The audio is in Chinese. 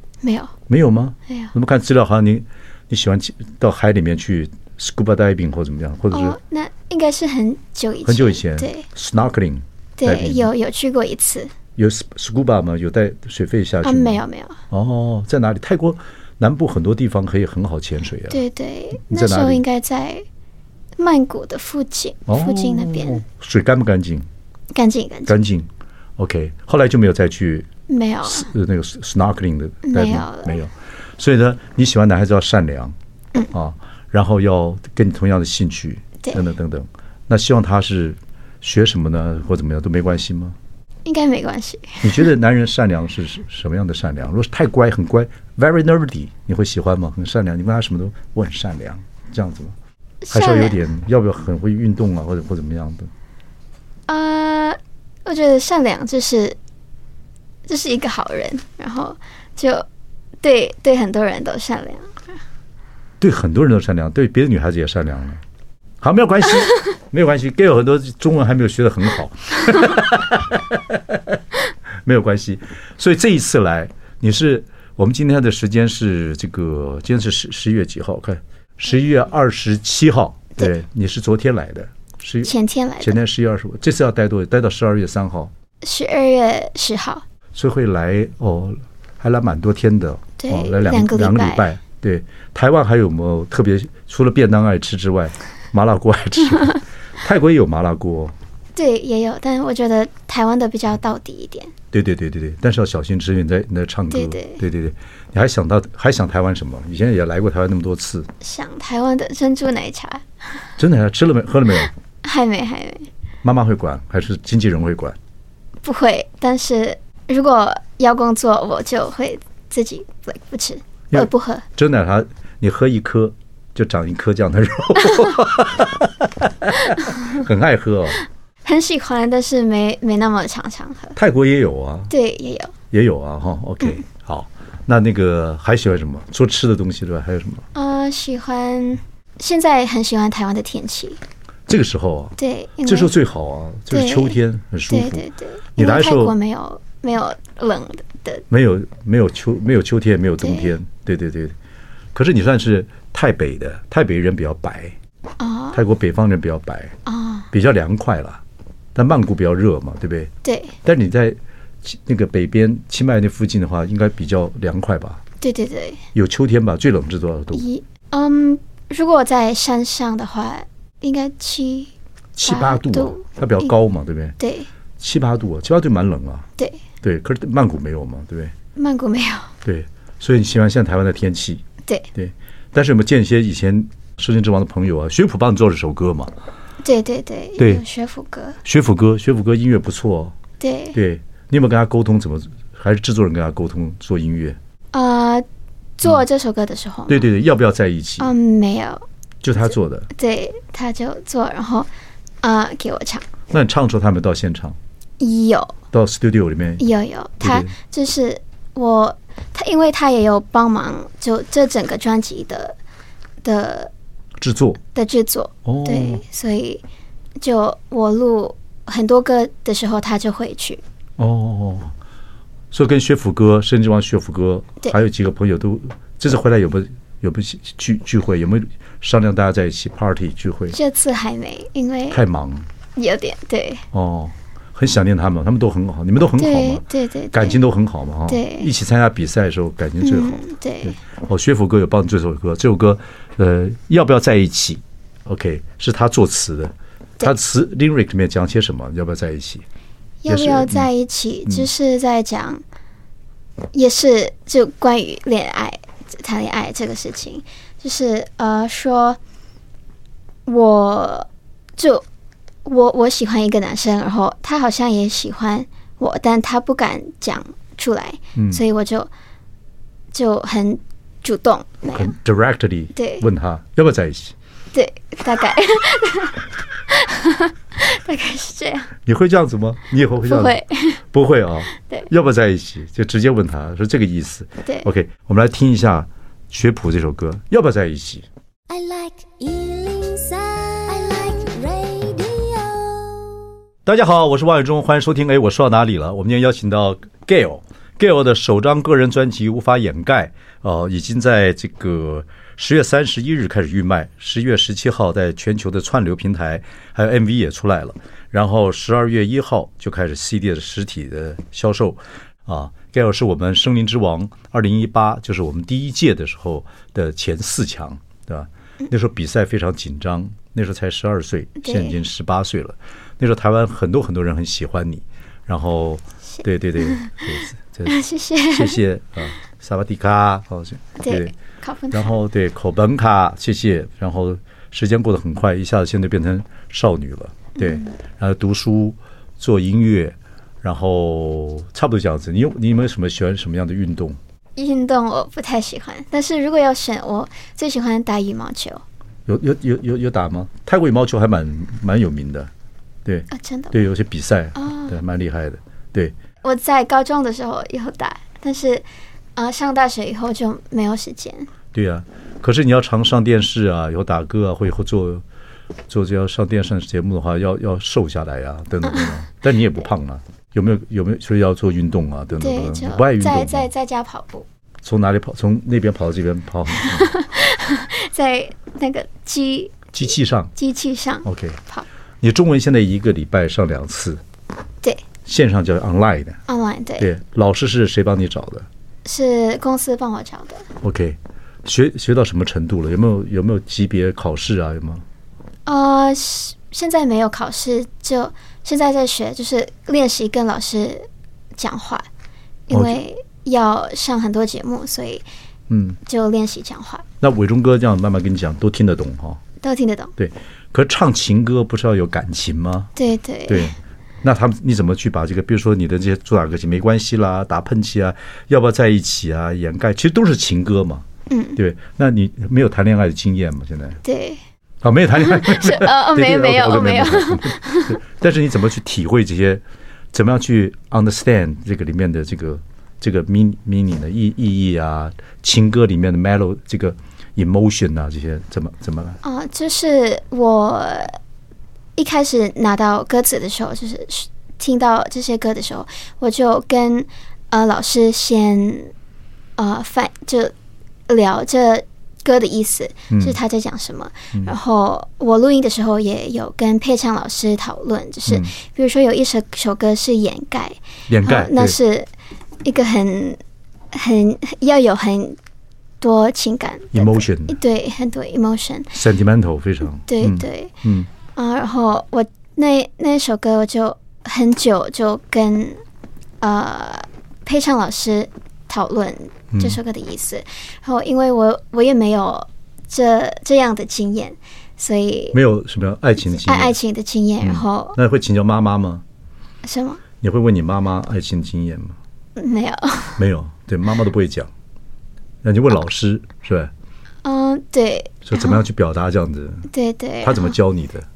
没有没有吗？没有怎么看资料好像你你喜欢去到海里面去 scuba diving 或怎么样，或者是哦，那应该是很久以前，很久以前对 snorkeling 太对，平有有去过一次有 sp- scuba 吗？有带水费下去啊，吗？没有。没有，哦，在哪里？泰国南部很多地方可以很好潜水啊。对对，你在哪那时候里应该在曼谷的附近，哦，附近那边水干不干净？干净干净，干净。OK，后来就没有再去没有啊呃那个 snorkeling 的没有 diving，了嗯没有，所以呢，你喜欢男孩子要善良、啊，然后要跟你同样的兴趣，对等等等等。那希望他是学什么呢，或怎么样都没关系吗？应该没关系，你觉得男人善良是是什么样的善良？如果是太乖，很乖，very nerdy，你会喜欢吗？很善良，你问他什么都我很善良，这样子吗？还是要善有良点，要不要很会运动啊，或者或怎么样的？呃，我觉得善良就是就是一个好人，然后就对对很多人都善良。对很多人都善良，对别的女孩子也善良了。啊好，没有 关系，没有关系。gay 有很多中文还没有学得很好， 没有关系。所以这一次来，你是我们今天的时间是这个，今天是十十一月几号？看十一月二十七号，对，你是昨天来的，十前天来前的，天十一月二十五，这次要待多久？待到十二月三号，十二月十号，所以会来哦，还来蛮多天的，对哦，来两两个礼拜两个礼拜。对，台湾还有没有特别？除了便当爱吃之 外，麻辣锅爱吃吗，泰国也有麻辣锅。对也有，但我觉得台湾的比较到底一点。对对对对对，但是要小心吃，因为你在你在唱歌。对对对对对你还想到还想台湾什么？以前也来过台湾那么多次，像台湾的珍珠奶茶，真的吃了没喝了没 有？还没还没妈妈会管还是经纪人会管？不会，但是如果要工作，我就会自己不不吃，因为我不喝。真的，它你喝一颗就长一颗这样 的肉，很爱喝哦。很喜欢，但是没没那么常常喝。泰国也有啊，对，也有。也有啊，哈，OK，、好，嗯那那个还喜欢什么？除了吃的东西之外，还有什么？呃，喜欢，现在很喜欢台湾的天气，这个时候啊，对，因为这时候最好啊，就是嗯对秋天，很舒服，对对对，你因来为的泰时候国没有没有冷的的，没有没有秋没有秋天，也没有冬天，对对对。可是你算是泰北的，泰北人比较白，哦泰国北方人比较白，哦，比较凉快啦。但曼谷比较热嘛，对不对？对但你在清那个北边清迈那附近的话，应该比较凉快吧？对对对，有秋天吧？最冷是多少度？一嗯，如果在山上的话，应该七七八度、八啊度，它比较高嘛，对不对？对七八度啊，七八度蛮冷啊。对，对，可是曼谷没有嘛，对不对？曼谷没有，对，所以你喜欢现在台湾的天气，对对。但是有没有见一些以前《生命之王》的朋友啊？学府帮你做了首歌嘛，对对对，对有学府歌，学府歌，学府歌音乐不错、哦。对对，你有没有跟他沟通怎么？还是制作人跟他沟通做音乐？呃，做这首歌的时候吗，对对对，要不要在一起？嗯，没有，就他做的。对，他就做，然后呃给我唱，那你唱的时候，他有没有到现场？有。到 studio 里面？有有，对他对就是我，他因为他也有帮忙，就这整个专辑的的制作的制作，哦对，所以就我录很多个的时候，他就会去。哦哦哦，所以跟学府哥，甚至往学府哥，对还有几个朋友都这次回来有没有有没有聚聚会？有没有商量大家在一起 party 聚会？这次还没，因为太忙有点对哦，很想念他们，他们都很好，你们都很好对嘛，对对，感情都都很好嘛，哈，对一起参加比赛的时候感情最好。嗯、对对，哦，学府哥有帮这首歌，这首歌呃要不要在一起？OK，是他作词的，对他词 lyric 里面讲些什么？要不要在一起？要不是要嗯在一起？就是在讲，也是就关于恋爱、谈恋爱这个事情，就是呃，说我就我我喜欢一个男生，然后他好像也喜欢我，但他不敢讲出来，嗯所以我就就很主动 那样很 directly 对问他要不要在一起？对，大概 大概是这样，你会这样子吗？你以后会这不样会子？不会啊。对要不要在一起？就直接问他说这个意思。对 OK，我们来听一下学谱这首歌，要不要在一起？ I like Ealing Sound. I like radio. 大家好，我是王伟忠，欢迎收听。哎，我说到哪里了？我们今天邀请到 Gail。Gail 的首张个人专辑《无法掩盖》，呃，已经在这个十月三十一日开始预卖，十月十七号在全球的串流平台还有 MV 也出来了，然后十二月一号就开始 CD 的实体的销售。啊，Gail 是我们森林之王二零一八，就是我们第一届的时候的前四强，对吧？那时候比赛非常紧张，那时候才十二岁，对现在已经十八岁了。那时候台湾很多很多人很喜欢你，然后对对对， 对对谢谢。谢谢啊，萨瓦迪卡，好，谢对，考分然后对口本卡，谢谢。然后时间过得很快，一下子现在变成少女了。对，嗯然后读书、做音乐，然后差不多这样子。你有你有没有什么喜欢什么样的运动？运动我不太喜欢，但是如果要选，我最喜欢打羽毛球啊、有有有有有打吗？泰国羽毛球还蛮蛮有名的，对啊真的。对，有些比赛哦，对，蛮厉害的。对，我在高中的时候有打，但是呃，上大学以后就没有时间。对啊，可是你要常上电视啊，有打歌啊，或以后做做这要上电视节目的话，要要瘦下来啊，等等等 等。但你也不胖啊，有没有有没有说要做运动啊，等等对，等就等。你不爱运动在吗，在在家跑步，从哪里跑？从那边跑到这边跑，在那个机机器 上。机器上 OK，跑。你中文现在一个礼拜上两次，对线上叫 online 的。 ，online 对对，老师是谁帮你找的是公司帮我找的。 ？OK，学学到什么程度了？有没有有没有级别考试啊？有没有？呃，是现在没有考试，就现在在学，就是练习跟老师讲话，因哦为要上很多节目，所以嗯，就练习讲话，那伟忠哥这样慢慢跟你讲，都听得懂哈、都听得懂。对，可是唱情歌不是要有感情吗？对对对，那他们你怎么去把这个，比如说你的这些主打歌曲没关系啦、打喷嚏啊、要不要在一起啊、掩盖，其实都是情歌嘛。嗯对，那你没有谈恋爱的经验吗？现在对，啊，没有谈恋爱， 是呃呃 对哦对没没有 OK，OK，没有，对但是你怎么去体会这些？怎么样去 understand 这个里面的这个这个 mean meaning 的意意义啊？情歌里面的 melo 这个 emotion 啊，这些怎么怎么来？啊、就是我一开始拿到歌词的时候，就是听到这些歌的时候，我就跟呃老师先呃翻就聊这歌的意思，嗯就是他在讲什么。然后我录音的时候也有跟配唱老师讨论，就是嗯比如说有一首首歌是掩盖，掩盖、呃那对是一个很很要有很多情感的 emotion 对，很多 emotion， sentimental 非常对嗯对、嗯啊。然后我那那首歌我就很久就跟呃配唱老师讨论嗯这首歌的意思，然后因为我我也没有这这样的经验，所以没有什么爱情的经爱验，嗯爱情的经验，然后那会请教妈妈吗？什么你会问你妈妈爱情经验吗？没有， 没有，对，妈妈都不会讲。那你问老师是吧？嗯，对说怎么样去表达这样子，对对，他怎么教你的？